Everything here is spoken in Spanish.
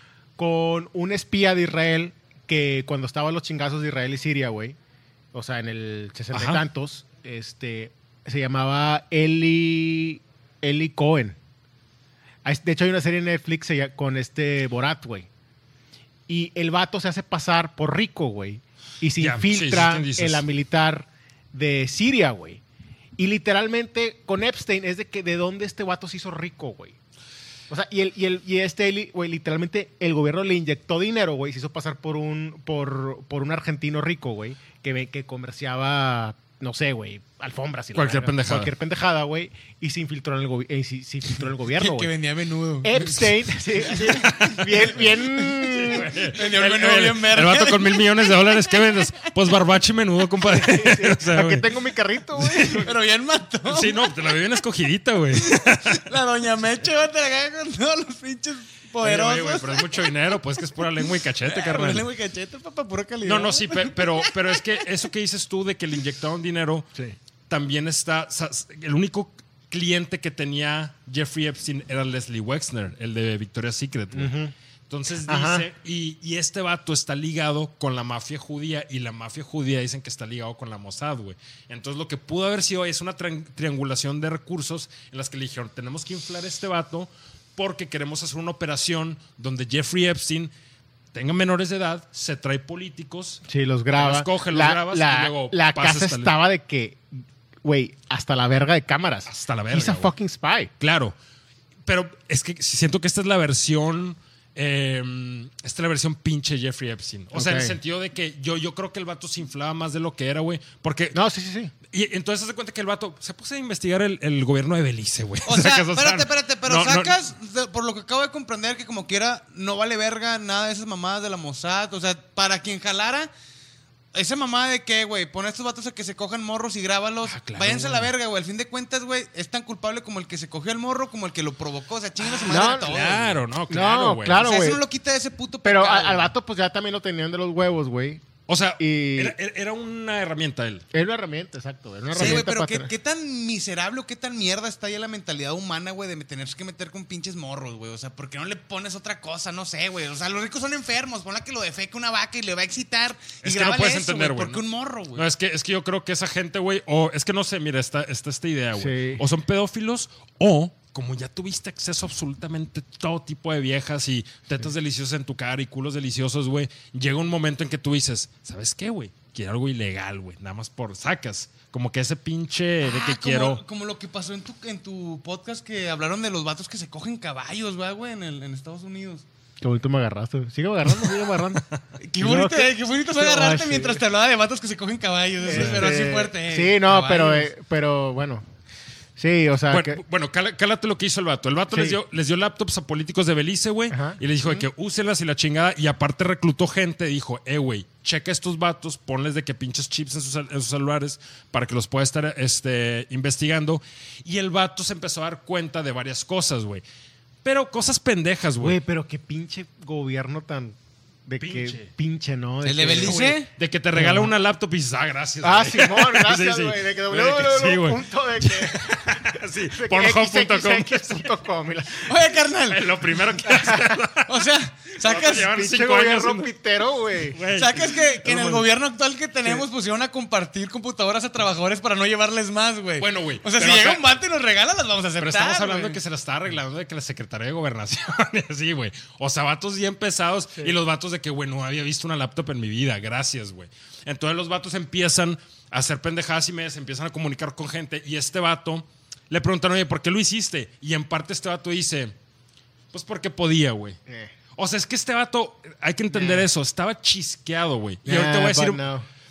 con un espía de Israel que cuando estaban los chingazos de Israel y Siria, güey, o sea, en el sesenta y Ajá. tantos, este, se llamaba Eli, Eli Cohen. Ah, es- De hecho, hay una serie en Netflix se llama- con este Borat, güey. Y el vato se hace pasar por rico, güey. Y se Ya, sí, sí, infiltra ¿quién dices? en la militar de Siria, güey. Y literalmente con Epstein es de que de dónde este vato se hizo rico, güey. O sea, y, el, y, el, y este, Eli, güey, literalmente el gobierno le inyectó dinero, güey. Se hizo pasar por un, por, por un argentino rico, güey, que, ve- que comerciaba, no sé, güey, alfombras. y la Cualquier verga. pendejada. Cualquier pendejada, güey. Y se infiltró en el, gobi- eh, se- se infiltró en el gobierno, Que, que güey. vendía a menudo. Eh, Epstein, sí, sí, bien, bien, Vendía a menudo bien verga. el vato con mil millones de dólares, ¿qué vendes? Pues barbache menudo, compadre. O sea, Aquí güey. tengo mi carrito, güey. Pero bien mató. Sí, no, te la vi bien escogidita, güey. La doña Meche va a tragar con todos los pinches poderosos. Oye, güey, pero es mucho dinero, pues que es pura lengua y cachete, carnal. Ponle, güey, cachete, papá, pura calidad. No, no, sí, pe- pero, pero es que eso que dices tú de que le inyectaron dinero, Sí. también está. o sea, el único cliente que tenía Jeffrey Epstein era Leslie Wexner, el de Victoria's Secret. güey. Entonces dice, Ajá. y, y este vato está ligado con la mafia judía y la mafia judía dicen que está ligado con la Mossad, güey. Entonces lo que pudo haber sido es una tran- triangulación de recursos en las que le dijeron, tenemos que inflar a este vato porque queremos hacer una operación donde Jeffrey Epstein tenga menores de edad, se trae políticos Sí, los graba. Los coge, los la, grabas la- y luego la pasas casa tal- estaba de que güey, hasta la verga de cámaras. Hasta la verga, He's a güey. fucking spy. Claro. Pero es que siento que esta es la versión. eh, esta es la versión pinche Jeffrey Epstein. O sea, en el Ok. sentido de que yo, yo creo que el vato se inflaba más de lo que era, güey. Porque. No, sí, sí, sí. Y entonces se cuenta que el vato se puso a investigar el, el gobierno de Belice, güey. O sea, ¿Sacas? O sea, espérate, espérate, pero no, no, sacas, de- por lo que acabo de comprender, que como quiera, no vale verga nada de esas mamadas de la Mossad. O sea, para quien jalara, esa mamada de que, güey, pon a estos vatos a que se cojan morros y grábalos. Ah, claro, Váyanse a la güey. verga, güey. Al fin de cuentas, güey, es tan culpable como el que se cogió el morro, como el que lo provocó. O sea, chingas a su madre no, a todos. Claro, Ah, no, claro, güey. claro. O sea, eso güey. no lo quita de ese puto Pero pecado, al, al güey. vato, pues ya también lo tenían de los huevos, güey. O sea, Y- era, era- era una herramienta él. Era una herramienta, exacto. Era una Sí, güey, herramienta pero para ¿qué, tener- qué tan miserable o qué tan mierda está ya la mentalidad humana, güey, de me- tenerse que meter con pinches morros, güey. O sea, ¿por qué no le pones otra cosa? No sé, güey. O sea, los ricos son enfermos. Ponla que lo defeque una vaca y le va a excitar. Y Es que no grábale puedes eso, entender, güey. ¿Por qué ¿no? un morro, güey? No, es que, es que yo creo que esa gente, güey, o es que no sé, mira, está, está esta idea, güey. Sí. O son pedófilos o... Como ya tuviste acceso a absolutamente todo tipo de viejas y tetas deliciosas en tu cara y culos deliciosos, güey, llega un momento en que tú dices, ¿sabes qué, güey? Quiero algo ilegal, güey, nada más por sacas. Como que ese pinche de que Ah, como- quiero... Como lo que pasó en tu, en tu podcast que hablaron de los vatos que se cogen caballos, ¿verdad, güey, en, el- en Estados Unidos. Qué bonito me agarraste. güey. Sigue agarrando, sigue agarrando. Qué No, bonito, que- eh, qué bonito fue sí, agarrarte sí. mientras te hablaba de vatos que se cogen caballos. eso, pero así Este, fuerte. eh, Sí, no, pero, caballos. eh, pero bueno. Sí, o sea, Bueno, que- bueno, cala- cálate lo que hizo el vato. El vato Ah, Sí. les, dio, les dio laptops a políticos de Belice, güey, Ajá. y les dijo de que úselas y la chingada. Y aparte reclutó gente, dijo, eh, güey, checa estos vatos, ponles de que pinches chips en sus, cel- en sus celulares para que los pueda estar este, investigando. Y el vato se empezó a dar cuenta de varias cosas, güey. Pero cosas pendejas, güey, güey. pero qué pinche gobierno tan de que Pinche. pinche, ¿no? ¿El de que- Belice? Güey, De que te regala una laptop y dices, ah, gracias. Ah, güey". Simón, gracias, Sí, sí. güey. De que Güey, de que sí, güey. www.punto de que- Sí, de que Pornhub.com. xxx.com, y la- Oye, carnal. Es Lo primero que haces, O sea, sacas. llevan Pinche cinco años gobierno haciendo- pitero, güey. güey. Sacas que, que en el gobierno actual que tenemos pusieron a compartir computadoras a trabajadores para no llevarles más, güey. Bueno, güey, O sea, si pero llega acá- un bate y nos regala, las vamos a aceptar. Pero estamos hablando güey. de que se la está arreglando de que la secretaria de gobernación y así, güey. O sea, vatos bien pesados y los vatos de que, güey, no había visto una laptop en mi vida, gracias, güey. Entonces los vatos empiezan a hacer pendejadas y medias, empiezan a comunicar con gente y este vato le preguntan, oye, ¿por qué lo hiciste? Y en parte este vato dice, pues porque podía, güey. Eh. O sea, es que este vato, hay que entender eso, estaba chisqueado, güey. Y ahorita Nah, voy a Eh. Ah, but decir, no.